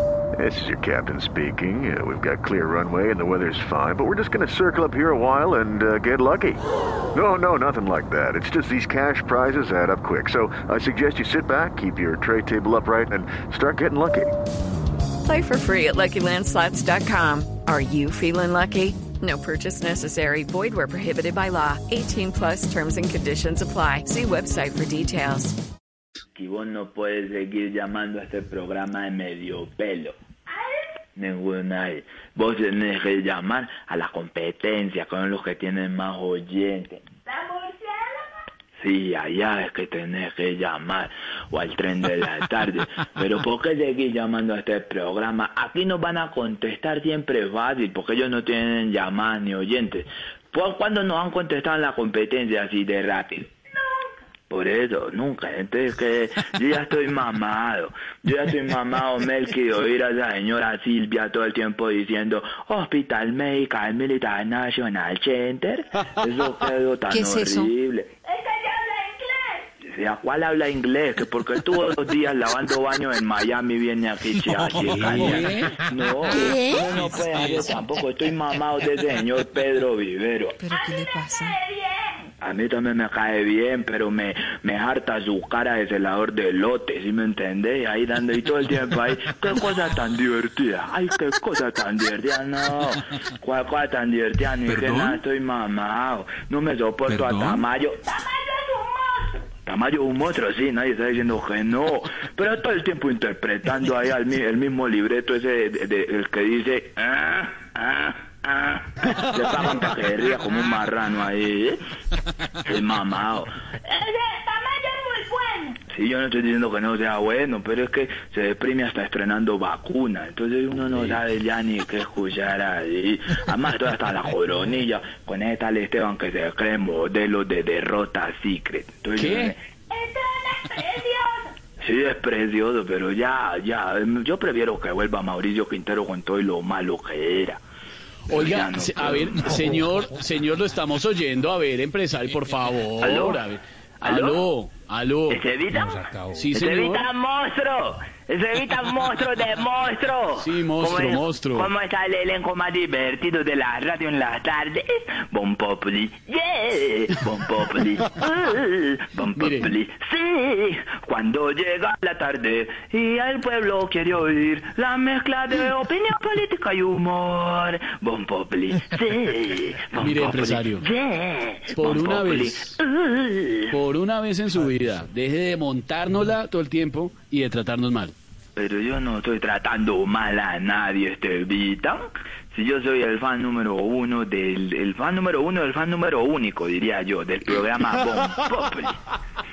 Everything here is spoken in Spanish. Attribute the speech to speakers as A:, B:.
A: This is your captain speaking. Uh, we've got clear runway and the weather's fine, but we're just going to circle up here a while and uh, get lucky. No, no, nothing like that. It's just these cash prizes add up quick. So I suggest you sit back, keep your tray table upright, and start getting lucky.
B: Play for free at LuckyLandSlots.com. Are you feeling lucky? No purchase necessary. Void where prohibited by law. 18 plus terms and conditions apply. See website for details.
C: Y vos no puedes seguir llamando a este programa de medio pelo. Ninguna. Vos tenés que llamar a la competencia con los que tienen más oyentes. Sí, allá es que tenés que llamar o al tren de la tarde. Pero ¿por qué seguir llamando a este programa? Aquí nos van a contestar siempre fácil porque ellos no tienen llamadas ni oyentes. ¿Cu- ¿Cuándo nos han contestado en la competencia así de rápido? Por eso, nunca. Entonces, que yo ya estoy mamado. Yo ya estoy mamado, Melqui, de oír a la señora Silvia todo el tiempo diciendo Hospital Medical Militar National Center. Eso quedó tan
D: ¿Qué es eso?
C: horrible. Decía, ¿cuál habla inglés? Que porque estuvo dos días lavando baño en Miami, viene aquí, chea, chica, ya. No, uno no puede hacer tampoco. Estoy mamado de ese señor Pedro Vivero.
D: ¿Pero qué le pasa?
C: A mí también me cae bien, pero me, me harta su cara de celador de lote, ¿sí me entendés? Ahí dando y todo el tiempo ahí, qué cosa tan divertida, ay, qué cosa tan divertida, no, cuál cosa tan divertida, ni que
E: ¿Perdón?
C: nada, estoy mamado, no me soporto
E: ¿Perdón?
C: a Tamayo. Tamayo es un monstruo, sí, nadie está diciendo que no. Pero todo el tiempo interpretando ahí al mi- el mismo libreto ese de- de- de- el que dice... "Ah, ah, ah". Le pagan para que ría como un marrano ahí, ¿eh? El mamado. Sí, yo no estoy diciendo que no sea bueno, pero es que se deprime hasta estrenando vacuna. Entonces uno no sabe ya ni qué escuchar ahí. Además, toda hasta la coronilla con ese tal Esteban que se cree modelo de derrota secret. Entonces,
E: ¿Qué?
C: yo no sé. Sí, es precioso, pero ya, ya. Yo prefiero que vuelva Mauricio Quintero con todo y lo malo que era. Pero ya
E: Oiga,
C: no
E: se- a
C: creo.
E: ver, señor, señor, lo estamos oyendo. A ver, empresario, por favor.
C: ¿Aló?
E: A ver.
C: ¿Aló?
E: Aló, aló.
C: ¿Estevita?
E: Sí, señor.
C: ¡Estevita monstruo! ¡Estevita monstruo de monstruo!
E: Sí, monstruo,
C: ¿Cómo es-
E: monstruo.
C: ¿Cómo está el elenco más divertido de la radio en las tardes? Bon Populi, yeah! Bon Populi, uh, Bon
E: Mire.
C: Populi, sí! Cuando llega la tarde y el pueblo quiere oír la mezcla de
E: Mm.
C: opinión política y humor. Bon Populi, sí! Bon
E: Mire,
C: Populi,
E: empresario,
C: yeah!
E: por
C: Bon
E: una
C: Populi,
E: vez.
C: uh.
E: Por una vez en su vida, deje de montárnosla todo el tiempo y de tratarnos mal.
C: Pero yo no estoy tratando mal a nadie, Estevita. Si yo soy el fan número uno del el fan número uno del fan número único, diría yo, del programa Bon Populi.